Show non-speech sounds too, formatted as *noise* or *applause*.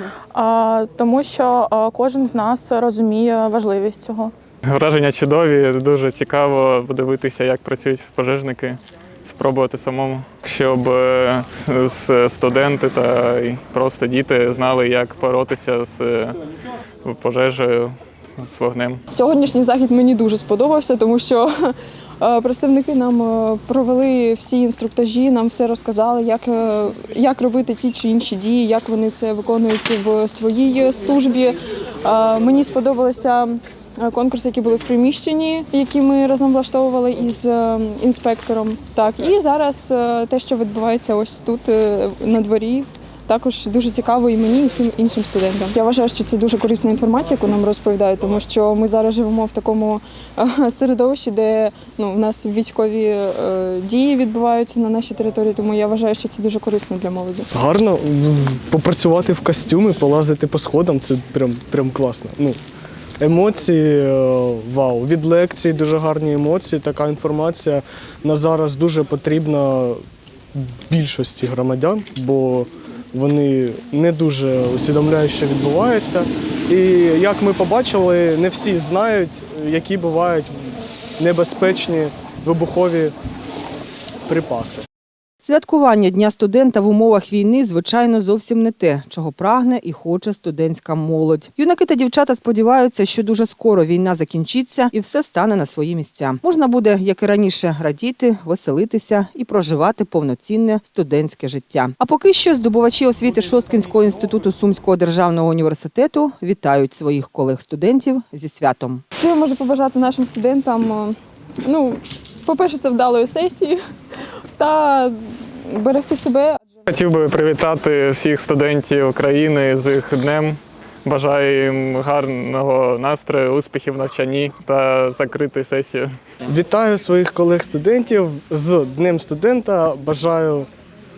тому що а, кожен з нас розуміє важливість цього. Враження чудові, дуже цікаво подивитися, як працюють пожежники, спробувати самому, щоб е, студенти та й просто діти знали, як боротися з е, пожежею, з вогнем. Сьогоднішній захід мені дуже сподобався, тому що представники нам е, провели всі інструктажі, нам все розказали, як, е, як робити ті чи інші дії, як вони це виконують в своїй службі. Е, Мені сподобалися е, конкурси, які були в приміщенні, які ми разом влаштовували із е, інспектором. Так, і зараз е, те, що відбувається ось тут е, на дворі. Також дуже цікаво і мені, і всім іншим студентам. Я вважаю, що це дуже корисна інформація, яку нам розповідають, тому що ми зараз живемо в такому *laughs* середовищі, де ну у нас військові е, дії відбуваються на нашій території. Тому я вважаю, що це дуже корисно для молоді. Гарно попрацювати в костюмі, полазити по сходам це прям, прям класно. Ну, емоції, е, вау. Від лекцій дуже гарні емоції. Така інформація на зараз дуже потрібна більшості громадян, бо вони не дуже усвідомляють, що відбувається. І як ми побачили, не всі знають, які бувають небезпечні вибухові припаси. Святкування Дня студента в умовах війни, звичайно, зовсім не те, чого прагне і хоче студентська молодь. Юнаки та дівчата сподіваються, що дуже скоро війна закінчиться і все стане на свої місця. Можна буде, як і раніше, радіти, веселитися і проживати повноцінне студентське життя. А поки що здобувачі освіти Шосткінського інституту Сумського державного університету вітають своїх колег-студентів зі святом. Що я можу побажати нашим студентам? Е, Ну, по-перше, це вдалої сесії та берегти себе. Хотів би привітати всіх студентів України з їх днем. Бажаю їм гарного настрою, успіхів в навчанні та закрити сесію. Вітаю своїх колег-студентів з Днем студента. Бажаю